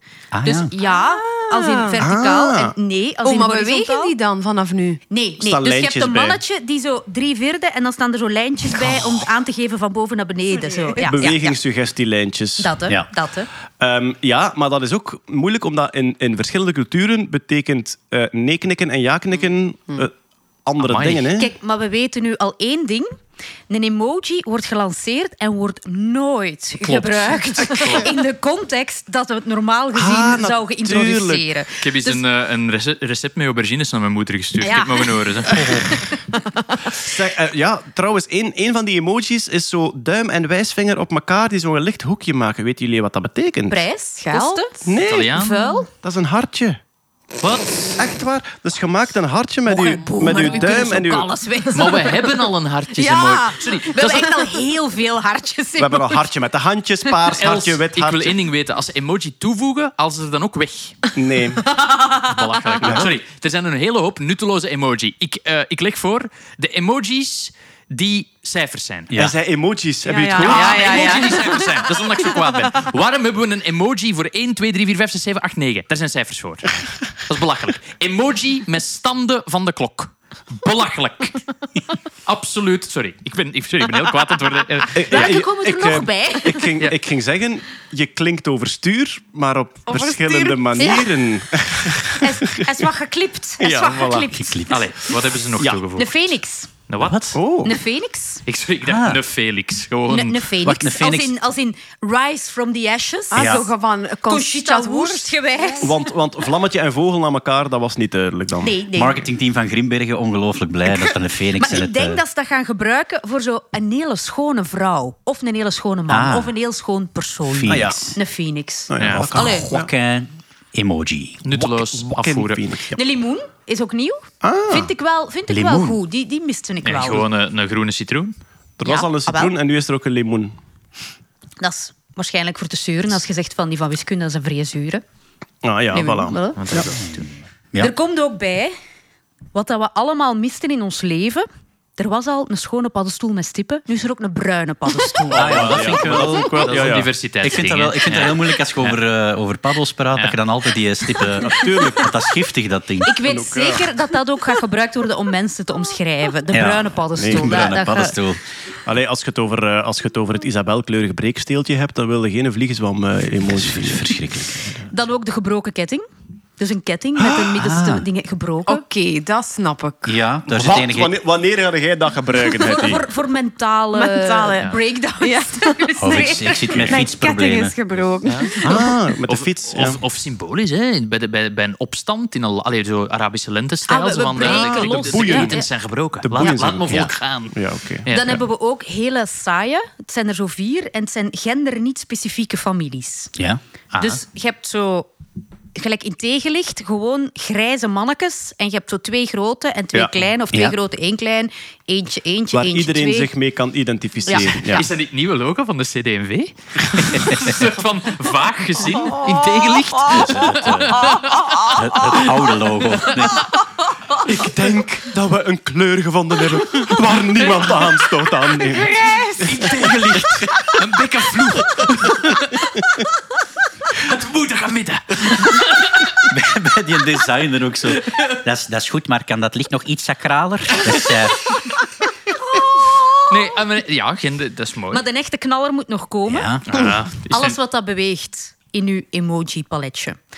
Ah, dus ja. ja, als in verticaal Ah. en nee als Oh, in maar horizontaal. bewegen die dan vanaf nu? Nee, nee. dus je hebt een bij. mannetje die zo drie vierde en dan staan er zo lijntjes bij om aan te geven van boven naar beneden. Zo. Ja, bewegingssuggestielijntjes. Dat, hè. Ja. Dat, hè. Ehm, ja, maar dat is ook moeilijk, omdat in, in verschillende culturen betekent eh nee knikken en ja knikken eh, andere Amai. dingen. Hè? Kijk, maar we weten nu al één ding. Een emoji wordt gelanceerd en wordt nooit gebruikt in de context dat we het normaal gezien Ah, zouden natuurlijk. introduceren. Ik heb eens Dus- een, eh, een rece- recept met aubergines naar mijn moeder gestuurd. Ja. Ik heb maar mijn oren. Zeg, ja, trouwens, een, een van die emojis is zo duim en wijsvinger op elkaar die zo'n licht hoekje maken. Weten jullie wat dat betekent? Prijs, Geld? Nee, Italiaan? vuil. dat is een hartje. Wat? Echt waar? Dus je maakt een hartje met je, boemer, met uw duim zo en uw... alles. Maar we hebben al een hartjes Ja. Sorry, we dat hebben is echt al heel veel hartjes. We hebben een hartje met de handjes, paars Els, hartje, wit ik wil hartje. één ding weten. Als ze emoji toevoegen, als ze er dan ook weg. Nee. Belachelijk. Sorry, er zijn een hele hoop nutteloze emoji. Ik, eh, ik leg voor de emojis die cijfers zijn. Ja. Dat zijn emojis. Heb je het ja. gehoord? Ja, Ja, ja, die cijfers zijn. Dat is omdat ik zo kwaad ben. Waarom hebben we een emoji voor 1, 2, 3, 4, 5, 6, 7, 8, 9? Daar zijn cijfers voor. Dat is belachelijk. Emoji met standen van de klok. Belachelijk. Absoluut. Sorry, ik ben, ik, sorry, ik ben heel kwaad aan het worden. Eh, Ik- Welke ik- komen er ik, nog eh, bij? Ik ging, ik ging zeggen, je klinkt overstuur, maar op verschillende manieren. Hij is, hij is wat geklipt. Hij is Ja, wat voilà. geklipt. Allee, wat hebben ze nog Ja. toegevoegd? Een phoenix. Een wat? Oh. Een phoenix. Ik, sorry, ik dacht Ah. een Felix. Gewoon. Een, een phoenix. Wacht, een phoenix. Als, in, als in Rise from the Ashes. Ah, Ja. zo van Conchita Wurst gewijs. Want, want Vlammetje en Vogel naar elkaar, dat was niet duidelijk dan. Nee, nee. Marketingteam van Grimbergen ongelooflijk blij dat er een Phoenix Maar in ik het... denk eh, dat ze dat gaan gebruiken voor zo een hele schone vrouw. Of een hele schone man. Ah. Of een heel schoon persoon. Phoenix. Een phoenix. Nou ja, Ja. of- Allee. Emoji. Nutteloos afvoeren. Phoenix, ja. Een limoen is ook nieuw. Vind ik wel, vind ik wel goed. Die, die miste ik En wel. gewoon een, een groene citroen. Er was Ja, al een ah, citroen en nu is er ook een limoen. Dat is waarschijnlijk voor te zeuren als je zegt van die van wiskunde, dat is een vrije zure. Ah ja, Limoen, voilà. voilà. Ja. Er komt ook bij, wat dat we allemaal misten in ons leven. Er was al een schone paddenstoel met stippen. Nu is er ook een bruine paddenstoel. Ah ja, dat vind ik wel... ook wel- Dat is ja, diversiteit. Ik vind, dat wel, ik vind dat heel moeilijk als je over, eh, over paddels praat, Ja. dat je dan altijd die stippen... Natuurlijk. Want dat is giftig, dat ding. Ik weet zeker dat dat ook gaat gebruikt worden om mensen te omschrijven. De Ja. bruine paddenstoel. Nee, Dat- Bruine dat ge- paddenstoel. Allee, als, je het over, eh, als je het over het Isabelkleurig breeksteeltje hebt, dan wil je geen vliegenzwam eh emoji. Verschrikkelijk. Dan ook de gebroken ketting. Dus een ketting met de middenste dingen gebroken. Oké, dat snap ik. Ja, daar zit Wat? enige... Wanneer, wanneer ga jij dat gebruiken, Voor, voor, voor mentale, Mentale, ja. breakdowns. Ja. Oh, ik, ik zit met Mijn ketting fietsproblemen. is gebroken. Ah, met de Of, fiets. ja. of, of symbolisch, hè? Bij, de, bij, bij een opstand in een allee, zo Arabische lentestijl. Ah, we- van, eh, de- de- los. De, Boeien. ketens zijn gebroken. De laat, laat zijn- volk gaan. Ja, oké. Ja. Dan hebben we ook hele saaie. Het zijn er zo vier. En het zijn gender niet specifieke families. Ja. Ah. Dus je hebt zo, gelijk in tegenlicht, gewoon grijze mannetjes. En je hebt zo twee grote en twee Ja. kleine. Of twee Ja. grote, één klein. Eentje, eentje, Waar eentje, iedereen twee. zich mee kan identificeren. Ja. Ja. Is dat niet het nieuwe logo van de CD&V? een soort van vaag gezin in tegenlicht. Het, het oude logo. Nee. Ik denk dat we een kleur gevonden hebben waar niemand aanstoot aan neemt. In tegenlicht. Een bekke vloeg. Het moet gaan midden. Bij die designer ook zo. Dat is, dat is goed, maar kan dat licht nog iets sacraler? Dat is, eh, Nee, eh, maar- ja, dat is mooi. Maar de echte knaller moet nog komen. ja. Ah, is Alles een- wat dat beweegt in uw emoji-paletje.